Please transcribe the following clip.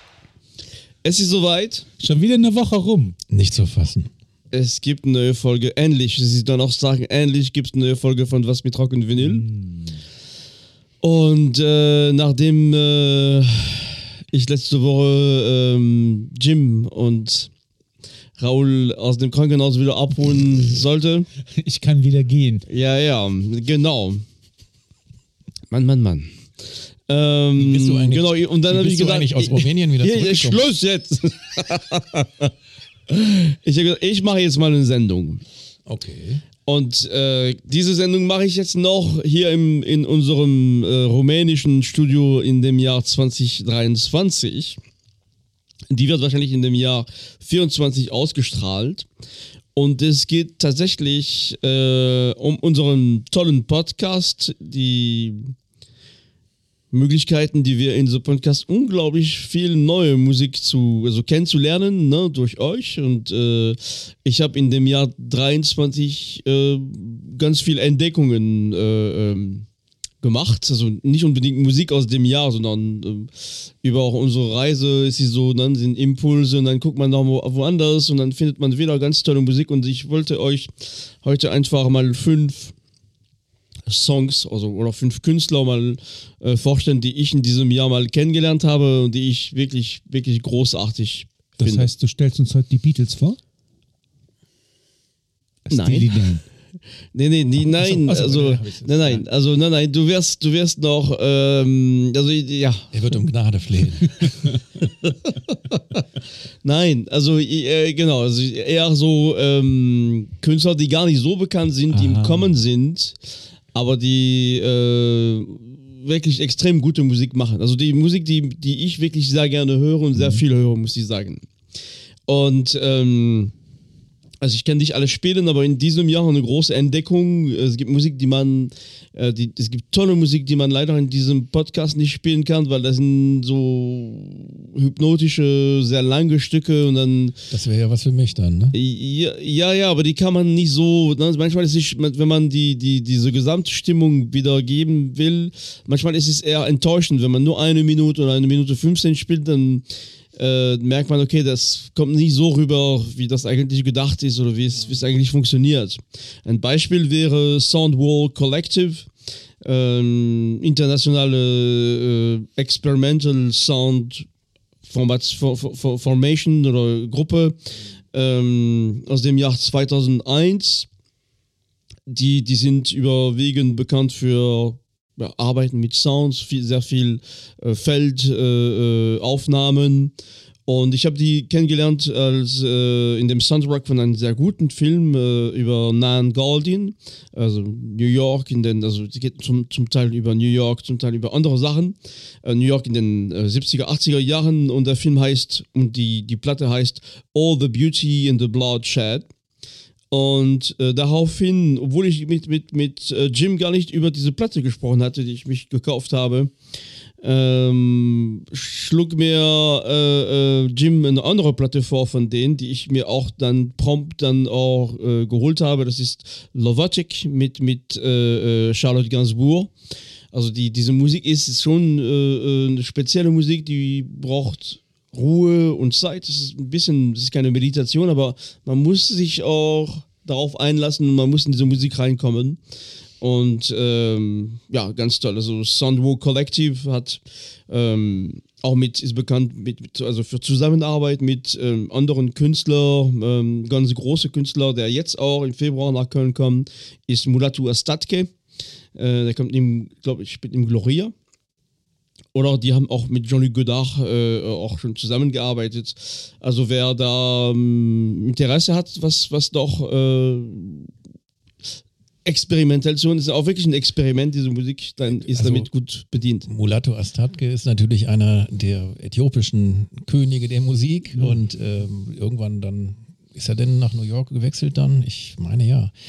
Es ist soweit. Schon wieder eine Woche rum. Nicht zu fassen. Es gibt eine neue Folge. Endlich. Sie dann auch sagen, endlich gibt es eine neue Folge von Was mit Rock und Vinyl. Und äh, nachdem äh, ich letzte Woche ähm, Jim und Raul aus dem Krankenhaus wieder abholen sollte. Ich kann wieder gehen. Ja, ja, genau. Mann, Mann, Mann. Ähm, bist du eigentlich- genau, und dann wie habe ich gedacht, eigentlich aus Rumänien wieder hier, hier? Schluss jetzt. ich habe gesagt, ich mache jetzt mal eine Sendung. Okay. Und äh, diese Sendung mache ich jetzt noch hier im, in unserem äh, rumänischen Studio in dem Jahr 2023. Die wird wahrscheinlich in dem Jahr 24 ausgestrahlt. Und es geht tatsächlich äh, um unseren tollen Podcast, die Möglichkeiten, die wir in so Podcast unglaublich viel neue Musik zu also kennenzulernen, ne, durch euch. Und äh, ich habe in dem Jahr 23 äh, ganz viel Entdeckungen äh, ähm, gemacht. Also nicht unbedingt Musik aus dem Jahr, sondern ähm, über auch unsere Reise ist sie so, dann sind Impulse und dann guckt man noch wo- woanders und dann findet man wieder ganz tolle Musik. Und ich wollte euch heute einfach mal fünf Songs also, oder fünf Künstler mal äh, vorstellen, die ich in diesem Jahr mal kennengelernt habe und die ich wirklich, wirklich großartig Das finde. heißt, du stellst uns heute die Beatles vor? Nein. Steely Dan. Nee, nee, die, nein, also, nein, nein, also, nein, nein, du wirst, du wirst noch, ähm, also, ja, Er wird um Gnade flehen. nein, also, äh, genau, also eher so ähm, Künstler, die gar nicht so bekannt sind, die im Aha. Kommen sind, aber die äh, wirklich extrem gute Musik machen. Also die Musik, die, die ich wirklich sehr gerne höre und sehr viel höre, muss ich sagen. Und ähm, also ich kann nicht alle spielen, aber in diesem Jahr eine große Entdeckung. Es gibt Musik, die man, äh, die, es gibt tolle Musik, die man leider in diesem Podcast nicht spielen kann, weil das sind so hypnotische, sehr lange Stücke und dann Das wäre ja was für mich dann, ne? ja, ja, ja, aber die kann man nicht so. Ne? Manchmal ist es, wenn man die, die, diese Gesamtstimmung wiedergeben will, manchmal ist es eher enttäuschend, wenn man nur eine Minute oder eine Minute 15 spielt, dann äh, merkt man, okay, das kommt nicht so rüber, wie das eigentlich gedacht ist oder wie es, eigentlich funktioniert. Ein Beispiel wäre Soundwall Collective. Ähm, internationale äh, Experimental Sound Format, For- For- For- Formation oder Gruppe ähm, aus dem Jahr 2001. Die, die sind überwiegend bekannt für ja, Arbeiten mit Sounds, viel, sehr viel äh, Feldaufnahmen. Äh, Aufnahmen. und ich habe die kennengelernt als äh, in dem Soundtrack von einem sehr guten Film äh, über Nan Goldin, also New York in den, also es geht zum, zum Teil über New York, zum Teil über andere Sachen. Äh, New York in den äh, 70er, 80er Jahren und der Film heißt und die, die Platte heißt All the Beauty in the Bloodshed. Und äh, daraufhin, obwohl ich mit, mit, mit äh, Jim gar nicht über diese Platte gesprochen hatte, die ich mich gekauft habe, ähm, schlug mir äh, äh, Jim eine andere Platte vor von denen, die ich mir auch dann prompt dann auch äh, geholt habe. Das ist Lovatic mit, mit äh, Charlotte Gainsbourg. Also die, diese Musik ist, ist schon eine spezielle Musik, die braucht Ruhe und Zeit. Das ist ein bisschen, das ist keine Meditation, aber man muss sich auch darauf einlassen und man muss in diese Musik reinkommen. Und ähm, ja, ganz toll. Also Soundwalk Collective hat ähm, auch mit, ist bekannt mit, mit also für Zusammenarbeit mit ähm, anderen Künstlern, ähm, ganz große Künstler, der jetzt auch im Februar nach Köln kommt, ist Mulatu Astatke. Äh, der kommt glaube ich, spielt im Gloria. Oder die haben auch mit Jean-Luc Godard äh, auch schon zusammengearbeitet. Also wer da ähm, Interesse hat, was, was doch äh, Experimentation ist auch wirklich ein Experiment, diese Musik, dann ist Also- damit gut bedient. Mulatu Astatke ist natürlich einer der äthiopischen Könige der Musik und ähm, irgendwann dann ist er denn nach New York gewechselt dann? Ich meine ja.